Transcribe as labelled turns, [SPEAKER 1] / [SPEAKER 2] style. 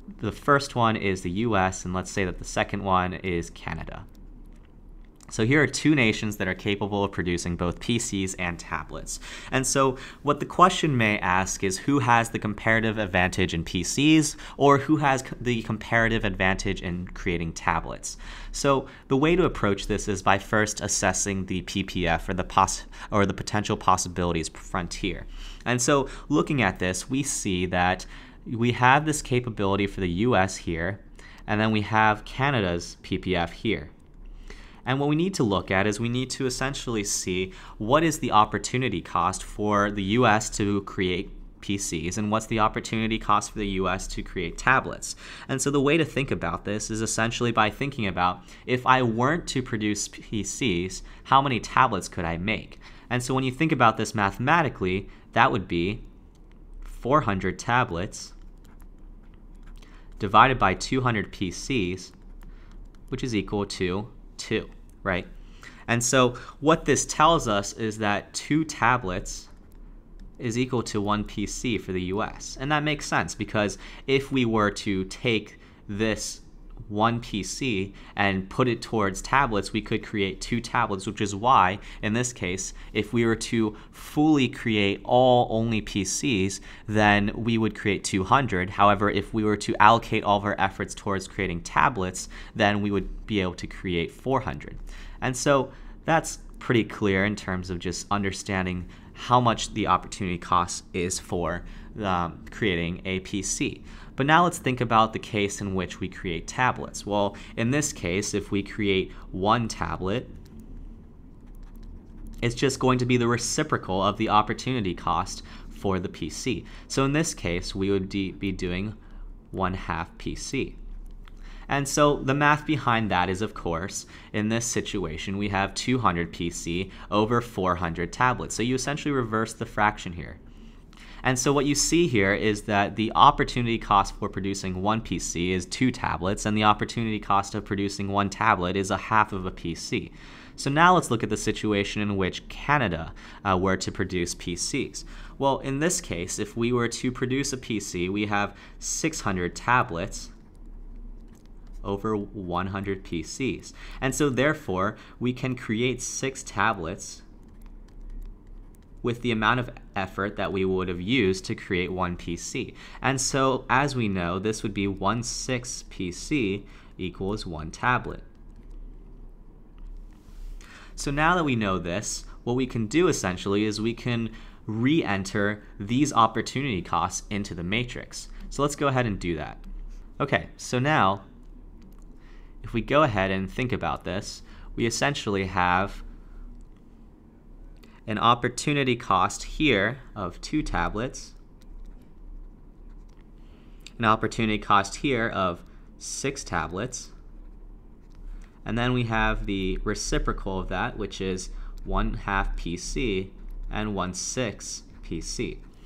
[SPEAKER 1] the first one is the US and let's say that the second one is Canada. So here are two nations that are capable of producing both PCs and tablets. And so what the question may ask is who has the comparative advantage in PCs or who has the comparative advantage in creating tablets. So the way to approach this is by first assessing the PPF or the pos or the potential possibilities frontier. And so looking at this, we see that we have this capability for the US here, and then we have Canada's PPF here. And what we need to look at is we need to essentially see what is the opportunity cost for the US to create PCs and what's the opportunity cost for the US to create tablets. And so the way to think about this is essentially by thinking about if I weren't to produce PCs, how many tablets could I make? And so when you think about this mathematically, that would be 400 tablets divided by 200 PCs, which is equal to 2 right? And so what this tells us is that two tablets is equal to one PC for the US. And that makes sense because if we were to take this one PC and put it towards tablets, we could create two tablets, which is why, in this case, if we were to fully create all only PCs, then we would create 200. However, if we were to allocate all of our efforts towards creating tablets, then we would be able to create 400. And so that's pretty clear in terms of just understanding how much the opportunity cost is for um, creating a PC. But now let's think about the case in which we create tablets. Well, in this case, if we create one tablet, it's just going to be the reciprocal of the opportunity cost for the PC. So in this case, we would be doing one half PC. And so the math behind that is, of course, in this situation, we have 200 PC over 400 tablets. So you essentially reverse the fraction here. And so what you see here is that the opportunity cost for producing one PC is two tablets, and the opportunity cost of producing one tablet is a half of a PC. So now let's look at the situation in which Canada uh, were to produce PCs. Well, in this case, if we were to produce a PC, we have 600 tablets, over 100 PCs. And so therefore, we can create six tablets with the amount of effort that we would have used to create one PC. And so as we know, this would be 1 6 PC equals one tablet. So now that we know this, what we can do essentially is we can re-enter these opportunity costs into the matrix. So let's go ahead and do that. Okay, so now if we go ahead and think about this, we essentially have an opportunity cost here of two tablets, an opportunity cost here of six tablets, and then we have the reciprocal of that, which is one half PC and one six PC.